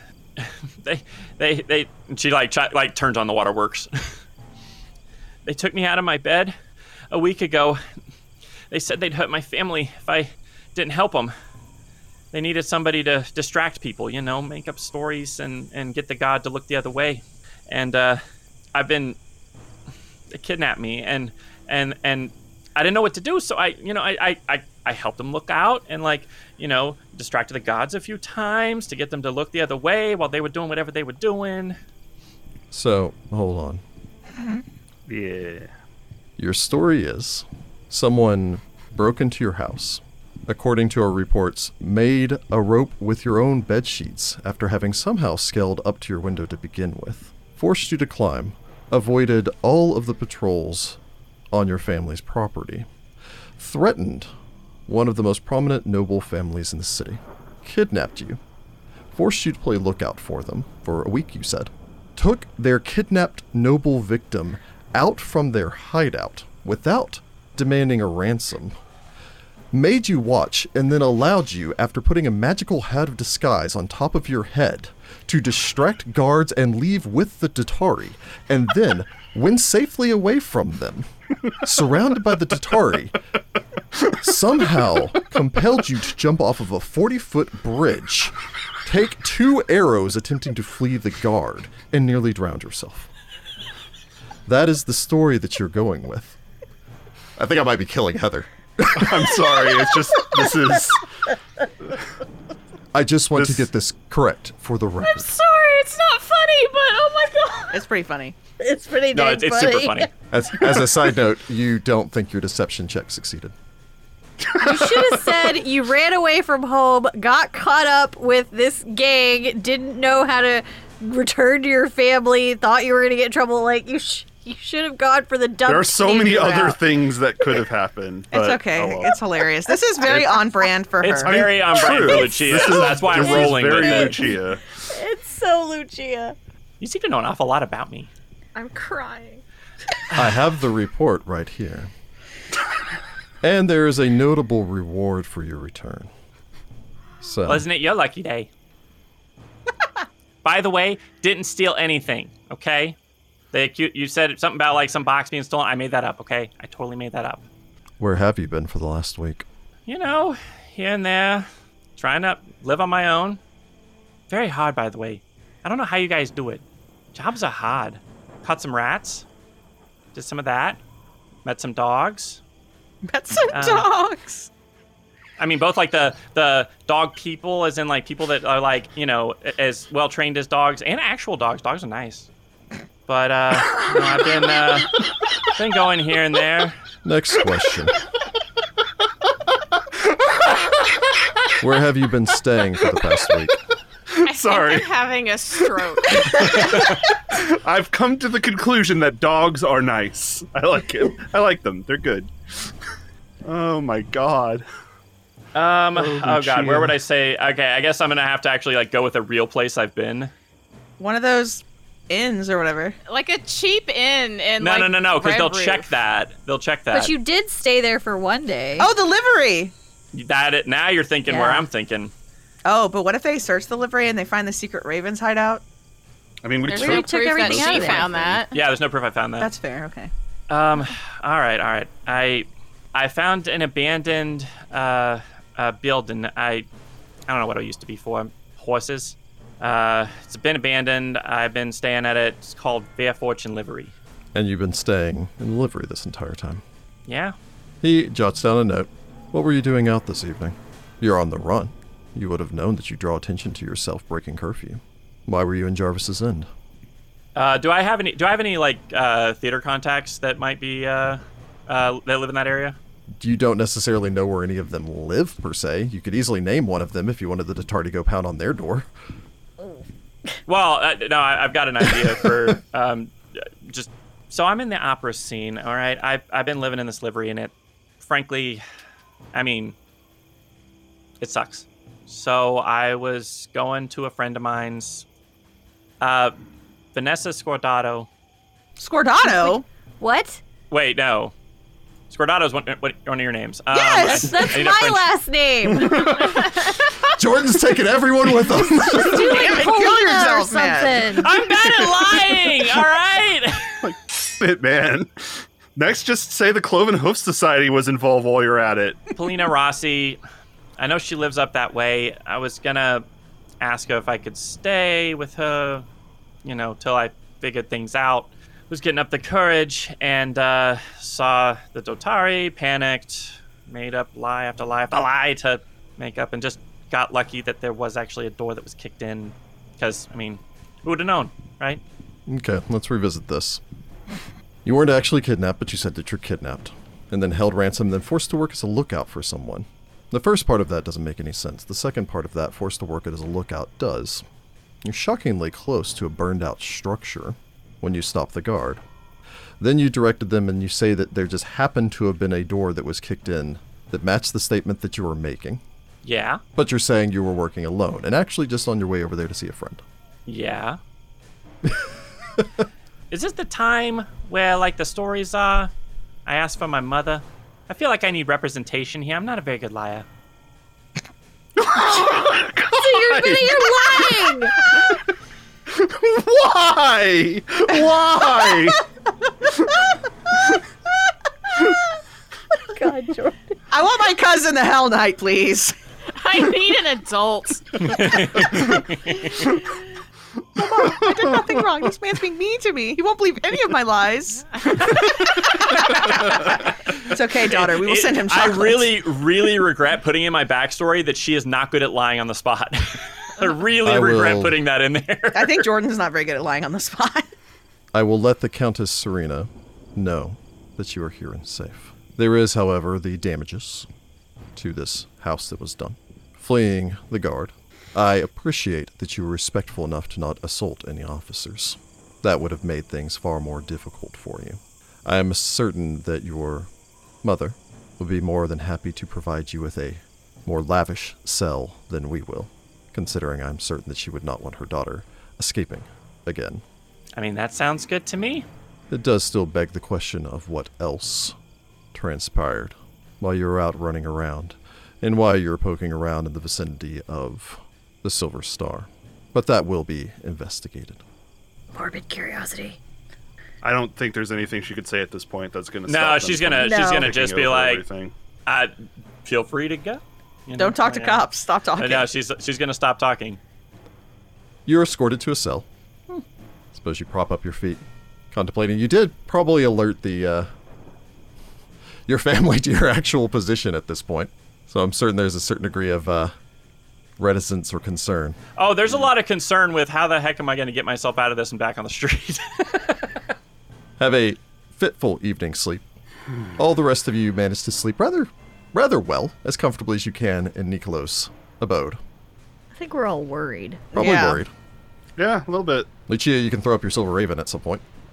they, they, they. and She like, chi- like turns on the waterworks. they took me out of my bed a week ago. They said they'd hurt my family if I didn't help them. They needed somebody to distract people, you know, make up stories and and get the god to look the other way. And uh, I've been they kidnapped me, and and and I didn't know what to do, so I, you know, I I. I I helped them look out and like, you know, distracted the gods a few times to get them to look the other way while they were doing whatever they were doing. So, hold on. Yeah. Your story is someone broke into your house. According to our reports, made a rope with your own bed sheets after having somehow scaled up to your window to begin with, forced you to climb, avoided all of the patrols on your family's property, threatened one of the most prominent noble families in the city, kidnapped you, forced you to play lookout for them for a week, you said. Took their kidnapped noble victim out from their hideout without demanding a ransom. Made you watch and then allowed you, after putting a magical hat of disguise on top of your head, to distract guards and leave with the Tatari. And then, when safely away from them, surrounded by the Tatari, somehow compelled you to jump off of a 40 foot bridge, take two arrows attempting to flee the guard, and nearly drowned yourself. That is the story that you're going with. I think I might be killing Heather. I'm sorry. It's just this is I just want This- to get this correct for the record. Sorry, it's not funny, but oh my god. It's pretty funny. It's pretty No, dang it's, it's super funny. As, as a side note, you don't think your deception check succeeded. You should have said you ran away from home, got caught up with this gang, didn't know how to return to your family, thought you were going to get in trouble. Like, you, sh- you should have gone for the dumb there are so sneaky many other route. things that could have happened. It's but- okay. oh well. It's hilarious. This is very on brand for It's her. very um, on brand for True. Lucia. This so is- that's why I'm this is rolling with very it. Lucia. It's so Lucia. You seem to know an awful lot about me. I'm crying. I have the report right here. And there is a notable reward for your return. So Wasn't it your lucky day? By the way, didn't steal anything, okay? They acu- you said something about like some box being stolen. I made that up, okay? I totally made that up. Where have you been for the last week? You know, here and there, trying to live on my own. Very hard, by the way. I don't know how you guys do it. Jobs are hard. Caught some rats, did some of that, met some dogs. That's some Uh, dogs. I mean, both like the the dog people, as in like people that are like you know a- as well trained as dogs, and actual dogs. Dogs are nice, but uh, you know, I've been uh, been going here and there. Next question. Where have you been staying for the past week? I Sorry. think I'm having a stroke. I've come to the conclusion that dogs are nice. I like it. I like them. They're good. Oh my god. Um, oh, god, where Lucia. would I say? Okay, I guess I'm gonna have to actually like go with a real place I've been. One of those inns or whatever. like a cheap inn and No, like no, no, no, because Red they'll Roof. check that. They'll check that. But you did stay there for one day. Oh, the livery. that it, now you're thinking where Yeah. I'm thinking. Oh, but what if they search the livery and they find the secret Ravens hideout? I mean, we There's took no We took proof everything that out she of there. found that. Yeah, there's no proof I found that. That's fair. Okay. Um, all right, all right. I I found an abandoned uh, uh building. I I don't know what it used to be for horses. Uh, it's been abandoned. I've been staying at it. It's called Bear Fortune Livery. And you've been staying in livery this entire time. Yeah. He jots down a note. What were you doing out this evening? You're on the run. You would have known that you draw attention to yourself breaking curfew. Why were you in Jarvis's End? Uh, do I have any? Do I have any like uh, theater contacts that might be uh, uh, that live in that area? You don't necessarily know where any of them live, per se. You could easily name one of them if you wanted the Tatar to go pound on their door. Well, uh, no, I, I've got an idea for um, just. So I'm in the opera scene, all right. I've I've been living in this livery, and it, frankly, I mean, it sucks. So I was going to a friend of mine's, uh, Vanessa Scordato. Scordato. What? Wait, no, Scordato is one, one one of your names. Um, Yes! I- I That's need a my French- last name. Jordan's taking everyone with him! kill Polina or yourself, man. something. I'm bad at lying. All right. it, man. Next, just say the Cloven Hoof Society was involved while you're at it. Polina Rossi, I know she lives up that way. I was gonna ask her if I could stay with her, you know, till I figured things out. Was getting up the courage and uh, saw the Dotari, panicked, made up lie after lie after lie to make up, and just got lucky that there was actually a door that was kicked in. Because I mean, who would have known, right? Okay, let's revisit this. You weren't actually kidnapped, but you said that you're kidnapped, and then held ransom, then forced to work as a lookout for someone. The first part of that doesn't make any sense. The second part of that, forced to work as a lookout, does. You're shockingly close to a burned out structure when you stop the guard. Then you directed them, and you say that there just happened to have been a door that was kicked in that matched the statement that you were making, Yeah, but you're saying you were working alone, and actually just on your way over there to see a friend. yeah. Is this the time where like the stories are? I asked for my mother. I feel like I need representation here. I'm not a very good liar. Why? Why? I want my cousin the Hell Knight, please. I need an adult. I did nothing wrong. This man's being mean to me. He won't believe any of my lies. it's okay, daughter. We will It- send him I chocolates. really, really regret putting in my backstory that she is not good at lying on the spot. I really I regret will- putting that in there. I think Jordan's not very good at lying on the spot. I will let the Countess Serena know that you are here and safe. There is, however, the damages to this house that was done. Fleeing the guard, I appreciate that you were respectful enough to not assault any officers. That would have made things far more difficult for you. I am certain that your mother will be more than happy to provide you with a more lavish cell than we will, considering I'm certain that she would not want her daughter escaping again. I mean, that sounds good to me. It does still beg the question of what else transpired while you were out running around and why you were poking around in the vicinity of the Silver Star. But that will be investigated. Morbid curiosity. I don't think there's anything she could say at this point that's gonna. No, stop them she's from gonna, she's No. gonna just taking be over like, everything. I, feel free to go. You know, Don't talk to yeah. cops. Stop Uh, talking. No, she's she's gonna stop talking. You're escorted to a cell. Hmm. Suppose you prop up your feet, contemplating. You did probably alert the uh, your family to your actual position at this point, so I'm certain there's a certain degree of uh, reticence or concern. Oh, there's a lot of concern with how the heck am I gonna get myself out of this and back on the street? have a fitful evening sleep. All the rest of you manage to sleep rather, rather well, as comfortably as you can in Nikolo's abode. I think we're all worried. Probably Yeah. worried. Yeah, a little bit. Lucia, you can throw up your silver raven at some point.